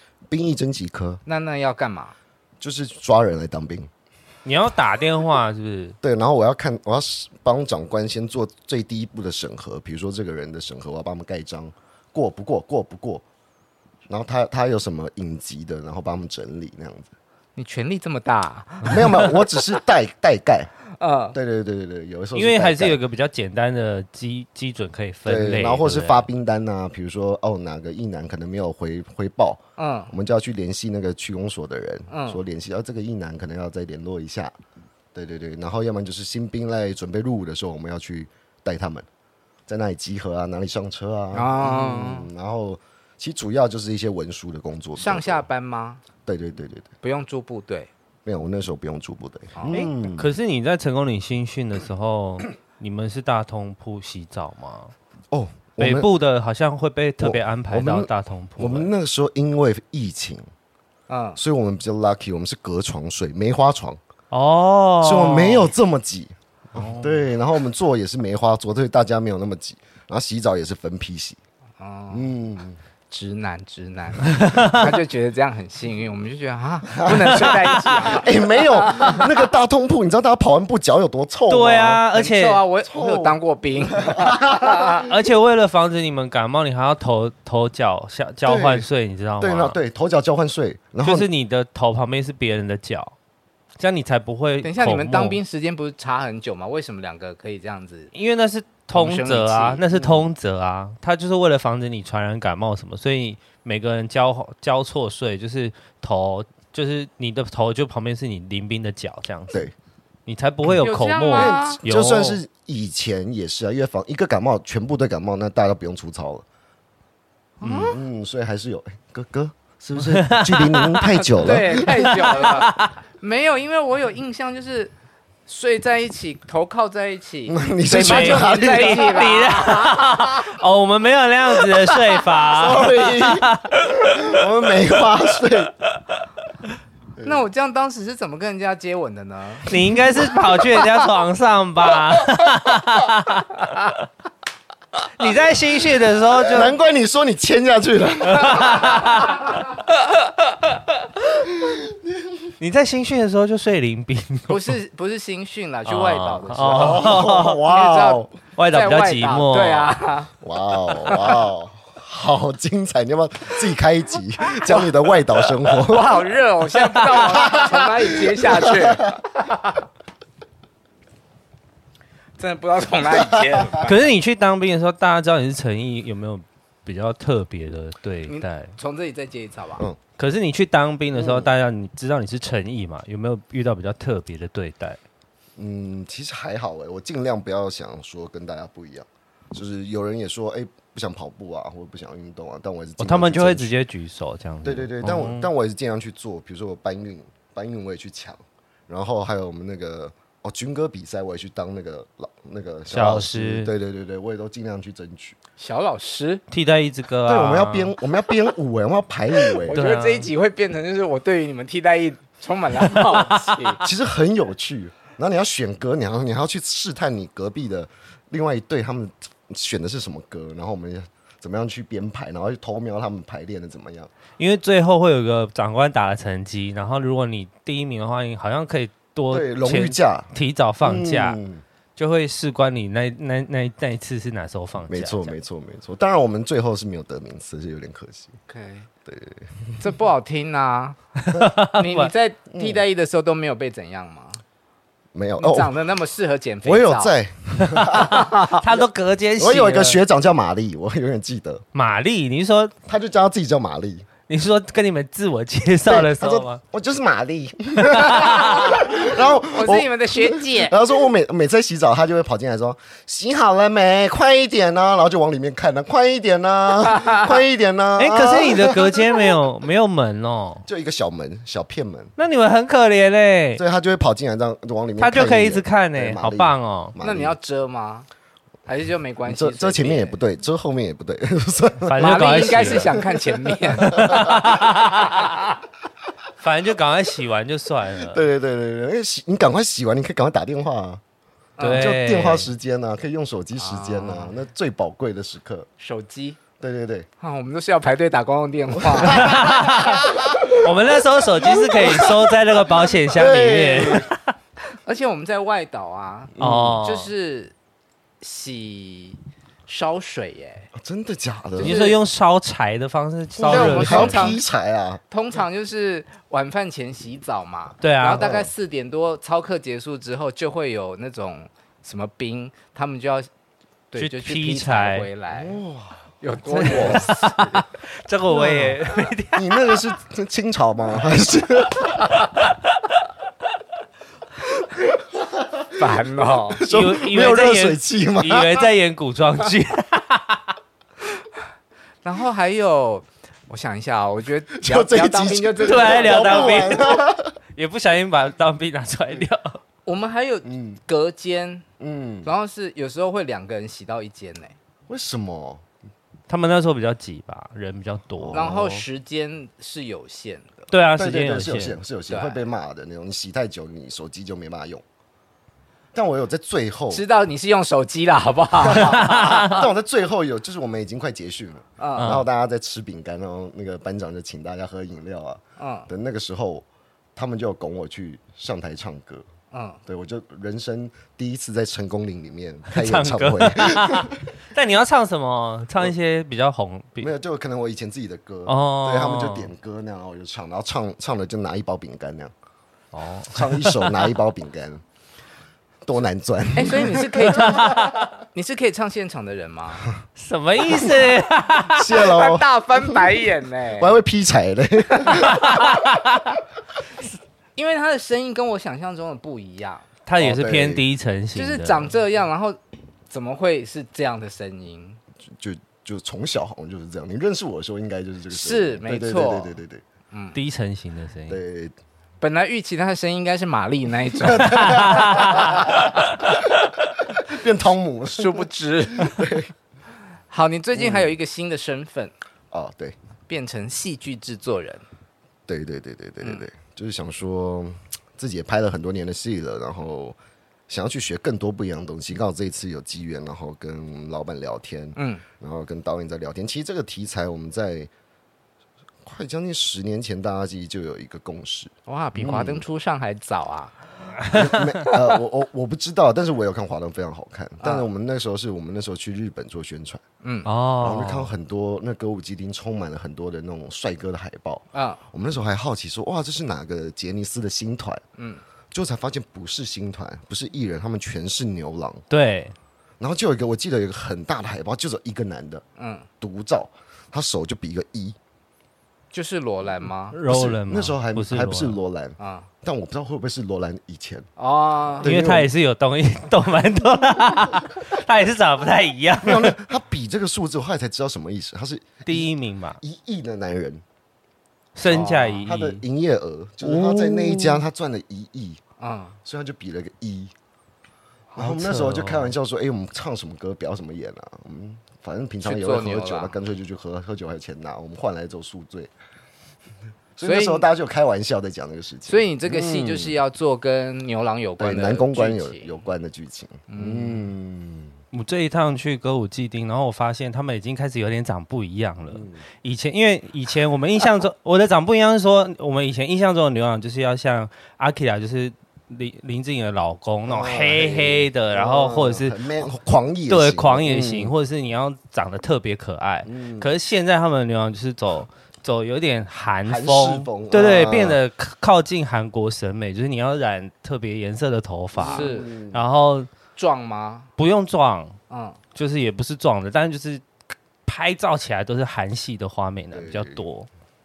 兵役征集科那那要干嘛？就是抓人来当兵。你要打电话是不是？对，然后我要看，我要帮长官先做最低一步的审核，比如说这个人的审核，我要帮他们盖章，过不过，过不过，然后他他有什么隐疾的，然后帮他们整理那样子。你权力这么大啊、没有没有，我只是代代盖。呃，对对对对对，有的时候因为代还是盖有一个比较简单的基基准可以分对，类，然后或对是不对发兵单啊，比如说哦哪个一男可能没有回回报，嗯，我们就要去联系那个区公所的人，嗯说联系，哦，这个一男可能要再联络一下，对对对，然后要不然就是新兵来准备入伍的时候，我们要去带他们，在那里集合啊，哪里上车啊，哦，嗯，然后其实主要就是一些文书的工作，上下，班吗？对对对对对，不用住部队，没有，我那时候不用驻部队，诶可是你在成功岭新训的时候，你们是大通铺洗澡吗？哦，我北们部的好像会被特别我安排我到们大通铺、我们那个时候因为疫情，嗯，所以我们比较 lucky，我们是隔床睡，梅花床，哦，所以我们没有这么挤。对，然后我们坐也是梅花座，所以大家没有那么挤。然后洗澡也是分批洗。嗯，直男直 男，他就觉得这样很幸运，我们就觉得啊，不能睡在一起、啊。哎、没有 那个大通铺，你知道大家跑完步脚有多臭吗？对， 啊，而且、很臭啊，我我有当过 兵，而且为了防止你们感冒，你还要头头脚交交换睡，你知道吗？对，那对头脚交换睡，然后就是你的头旁边是别人的脚，这样你才不会。等一下，你们当兵，时间不是差很久吗？为什么两个可以这样子？因为那是通则同生一嗯啊气，那是通则啊，他就是为了防止你传染感冒什么，所以每个人交交错睡，就是头，就是你的头就旁边是你临兵的脚这样子，对，你才不会有嗯有口这样沫。吗有就算是以前也是啊，因为防一个感冒，全部都感冒，那大家都不用出操了。嗯嗯，所以还是有、哎哥哥，是不 是距离您太久了？对，太 久了，没有，因为我有印象，就是睡在一起，头靠在一起， 你是嘴巴谁就哪粘里在一起你的 啦。哦，我们没有那样子的睡 法， 我们梅花 睡。啊那我这样当时是怎么跟人家接吻的 呢？你应该是跑去人家床上吧？ 你在心血的 时候就难怪你说你签下去了。你在新训的时候就睡临兵， 不是，不是新训啦，去外岛的时候，哦哇哦，外岛在比较外寂寞。对， 啊，哇哦，哇哦，好精彩！你要不要自己开一 集，讲你的外岛生活？我好热哦，我现在不知道我从哪里接下 去，真的不知道从哪里接。可是你去当兵的时候，大家知道你是诚意，有没有比较特别的对待？从这里再接一次好吧？嗯可是你去当兵的时候，大家你知道你是诚意嘛？有没有遇到比较特别的对待？欸嗯，其实还好哎，我尽量不要想说跟大家不一样，就是有人也说，哎、不想跑步啊，或者不想运动啊，但我也是、哦，他们就会哦直。接举手这样子。对对对，但我、但我也是尽量去做，比如说我搬运，搬运我也去抢，然后还有我们那个哦军歌比赛，我也去当那个老那个小老老师师，对对对对，我也都尽量去争取。小老师，替代一支歌啊。对，我们要编我们要编舞哎，我们要排舞 哎我，觉对啊得这一集会变成就是我对于你们替代役充满了好奇。 其实很有趣。然后你要选歌，你要你还要去试探你隔壁的另外一队他们选的是什么歌，然后我们怎么样去编排，然后去偷瞄他们排练的怎么样。因为最后会有一个长官打了成绩，然后如果你第一名的话，你好像可以多对，荣誉前价提早放假，嗯就会事关你那那那那一次是哪时候放假。没错，这样没错，没错。当然，我们最后是没有得名次，是有点可惜。 OK，对，这不好听 啊！你你在替代役的时候都没有被怎样吗？没有你长嗯哦，得那么适合减肥，我有，在，他都隔间洗了。我有一个学长叫玛丽，我永远记得，玛丽，你是说他就叫他自己叫玛丽。你是说跟你们自我介绍的时对候他吗说？我就是玛丽， 然后我是你们的学姐。然后说我每每次洗澡，他就会跑进来说洗好了没，快一点呢、然后就往里面看呢、快一点呢、快一点呢、哎、可是你的隔间没有没有门哦，就一个小门，小片门，那你们很可怜嘞、所以他就会跑进来，这样往里面看眼，他就可以一直看呢、对玛好丽棒哦。玛丽 那你要遮吗？还是就没关系？遮遮前面也不对，遮后面也不对，所以反正玛就赶快丽洗应该是了，想看前 面，反正就赶快洗完就算了。对对对对对，因为洗你赶快洗完，你可以赶快打电话啊，对，就电话时间啊，可以用手机时间啊，那最宝贵的时刻。手机对对对，啊，我们都是要排队打公用电 话。我们那时候手机是可以收在那个保险箱里面而且我们在外岛啊，哦，就是洗烧水耶。哦真的假的？你是说用烧柴的方式烧对我热们还要水通，常劈柴啊？通常就是晚饭前洗澡嘛，对啊然后大概四点多操课结束之后，就会有那种什么兵，他们就要对去就去劈劈柴回来，哇，有多远？这个我也你那个是清清朝吗？还是？烦哦。以为以没有为在热水演器吗？以为在演古装剧， 然后还有，我想一下啊，我觉得 就这一聊集当兵就这突然聊当兵聊不完，也不小心把当兵拿出来聊。我们还有嗯隔间，嗯，然后是有时候会两个人洗到一间呢、为什么？他们那时候比较挤吧，人比较多。然后时间是有限的。对啊，对时对间对，有是有限。限，是有限，对会被骂的那种。你洗太久，你手机就没办法用。但我有在最后，知道你是用手机啦，好不好？ 但我在最后有，就是我们已经快结束了，啊嗯然后大家在吃饼干，然后那个班长就请大家喝饮料啊。嗯等那个时候，他们就有拱我去上台唱歌。嗯，对我就人生第一次在成功岭里面开演唱唱歌会，但你要唱什么？唱一些比较红，比没有，就可能我以前自己的歌，哦对他们就点歌那样，然后我就唱，然后唱唱了就拿一包饼干那样，哦，唱一首拿一包饼 干，多难赚。哎、所以你是可以唱，你是可以唱现场的人吗？什么意 思？谢喽，大翻白眼呢、哦 我还会劈柴嘞。 因为他的声音跟我想象中的不一样，他也是哦对偏低沉型就的，是长这样，然后怎么会是这样的声音？就就从小好像就是这样，你认识我的时候应该就是这个声音，是没对错对对对对嗯低沉型的声音。对对，本来预期他的声音应该是玛丽那 一种，对变汤姆哎殊 不知。好，你最近还有嗯一个新的身份，啊，对变成戏剧制作人。对对对对对对对，嗯就是想说自己也拍了很多年的戏了，然后想要去学更多不一样的东西。刚好这一次有机缘，然后跟老板聊天，嗯，然后跟导演在聊天。其实这个题材我们在快将近十年前，大家其实就有一个共 识。哇，嗯比华灯初上还早啊！没呃，我我我不知道，但是我有看《华灯》，非常好看。但是我们那时候是我们那时候去日本做宣传，然后我们就看到哦，很多那歌舞伎町充满了很多的那种帅哥的海报。嗯，我们那时候还好奇说，哇，这是哪个杰尼斯的新团？嗯，就才发现不是新团，不是艺人，他们全是牛郎。对，然后就有一个，我记得有一个很大的海报，就只有一个男的，嗯，独照，他手就比一个一。就是罗兰吗？柔人嘛那时候还不是还不是柔人罗兰啊啊，但我不知道会不会是罗兰以前。 哦，对因因为为他 我 也是有动一动蛮多的，他也是长得不太一样。没有，没有他比这个数字，我后来才知道什么意思。他是第一名嘛，一亿的男人，身价一哦他的亿，营业额就是他在那一哦家他赚了一亿，嗯，所以他就比了个一。哦然后我们那时候就开玩笑说：“哎，我们唱什么歌，表什么演啊？嗯，反正平常也会去做牛喝酒啦了，干脆就去喝，喝酒还有钱拿，我们换来这种宿 醉。”所所以以那时候大家就有开玩笑在讲这个事情。所以你这个戏就是要做跟牛郎有嗯对关的男公关剧有情有关的剧情，嗯，我这一趟去歌舞伎町，然后我发现他们已经开始有点长不一样了。以前因为以前我们印象中我的长不一样是说，我们以前印象中的牛郎就是要像阿 k i r a 就是林林志颖的老公那种黑黑的，然后或者是哦很 man 狂野型嗯对狂野型，哦或者是你要长得特别可爱。可是现在他们的牛郎就是走走有点韩韩式风，风对对，啊变得靠靠近韩国审美，就是你要染特别颜色的头发，是然后壮吗？不用妆，嗯，就是也不是壮的，但是就是拍照起来都是韩系的花美男比较多。